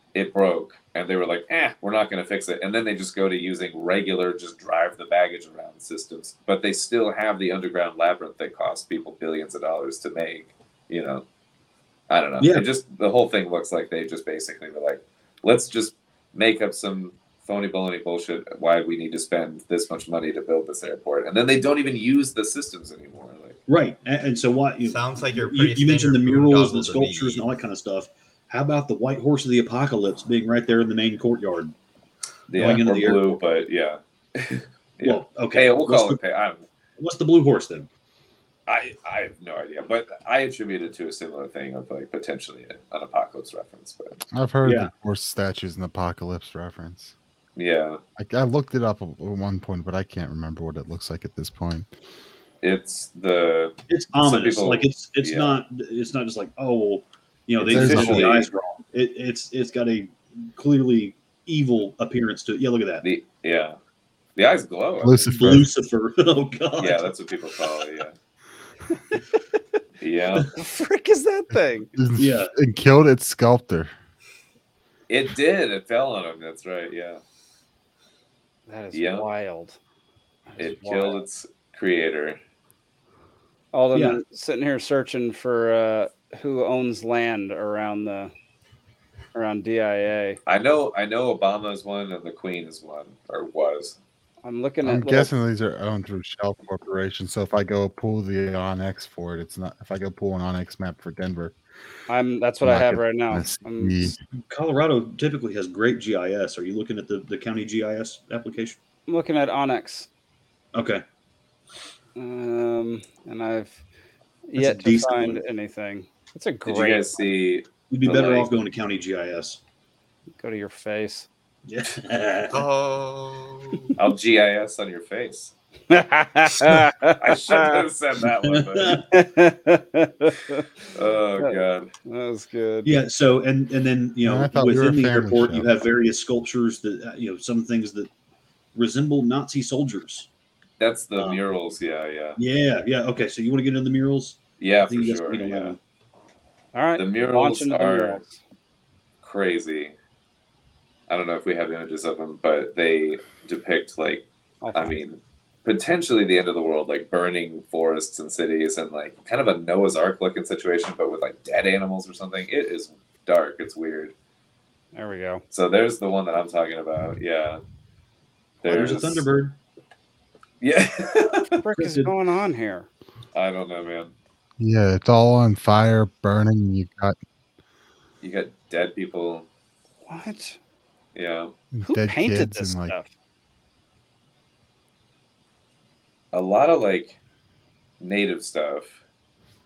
it broke, and they were like, "Eh, we're not gonna fix it." And then they just go to using regular, just drive the baggage around systems, but they still have the underground labyrinth that cost people billions of dollars to make. You know, I don't know. Yeah. It just the whole thing looks like they just basically were like, "Let's just." Make up some phony baloney bullshit why we need to spend this much money to build this airport and then they don't even use the systems anymore like Right, and, and so what? You, Sounds like you're you, pretty you mentioned the standard murals and the boondoggle to me. sculptures and all that kind of stuff. How about the White Horse of the Apocalypse being right there in the main courtyard? the Going into we're the blue but yeah Yeah. Well, okay, okay we'll what's call the, it pay I, don't- What's the blue horse then? I i have no idea but i attribute it to a similar thing of like potentially an apocalypse reference but I've heard Yeah. the horse statues and apocalypse reference. yeah I, I looked it up at one point, but I can't remember what it looks like at this point. it's the It's ominous. Uh, people- like it's it's yeah. not it's not just like oh, you know they It's just did visually- the eyes wrong. It, it's it's got a clearly evil appearance to it. Yeah, look at that. the yeah the eyes glow I mean, Lucifer. Lucifer. oh god. yeah that's what people call it yeah yeah The frick is that thing? Yeah. and killed its sculptor. it did it fell on him that's right yeah That is Yeah. wild. That is it killed wild. its creator Although Yeah. I'm sitting here searching for uh, who owns land around the around DIA. I know, I know, Obama's one and the Queen is one or was. I'm looking at. I'm little- guessing these are owned through Shell Corporation. So if I go pull the Onyx for it, it's not. If I go pull an Onyx map for Denver, I'm. That's what I have right now. Um, I'm- Colorado typically has great GIS. Are you looking at the, the county GIS application? I'm looking at Onyx, Okay. um, and I've a yet to decent find one. anything. It's a Did great. you guys see? You'd be the, better like- off going to county GIS. Go to your face. Yeah. Oh, I'll GIS on your face. I I shouldn't have said that one. But, that oh god. was good. Yeah. So, and and then you know, I thought we were within a the family airport, show. you have various sculptures that uh, you know some things that resemble Nazi soldiers. That's the Um, murals. Yeah, yeah, Yeah. Yeah. Okay. So you want to get into the murals? yeah, I think for that's- sure. we don't have Yeah. them. All right. The launch murals into the are murals. crazy. I don't know if we have images of them, but they depict like I'll I find it. mean, potentially the end of the world, like burning forests and cities, and like kind of a Noah's Ark looking situation, but with like dead animals or something. It is dark. It's weird. there we go. So there's the one that I'm talking about. Yeah. Oh, There's a Thunderbird. Yeah. What the frick is Printed. going on here? I don't know, man. Yeah, it's all on fire, burning. You got You got dead people. What? Yeah. Who dead painted kids this and like stuff? A lot of like native stuff.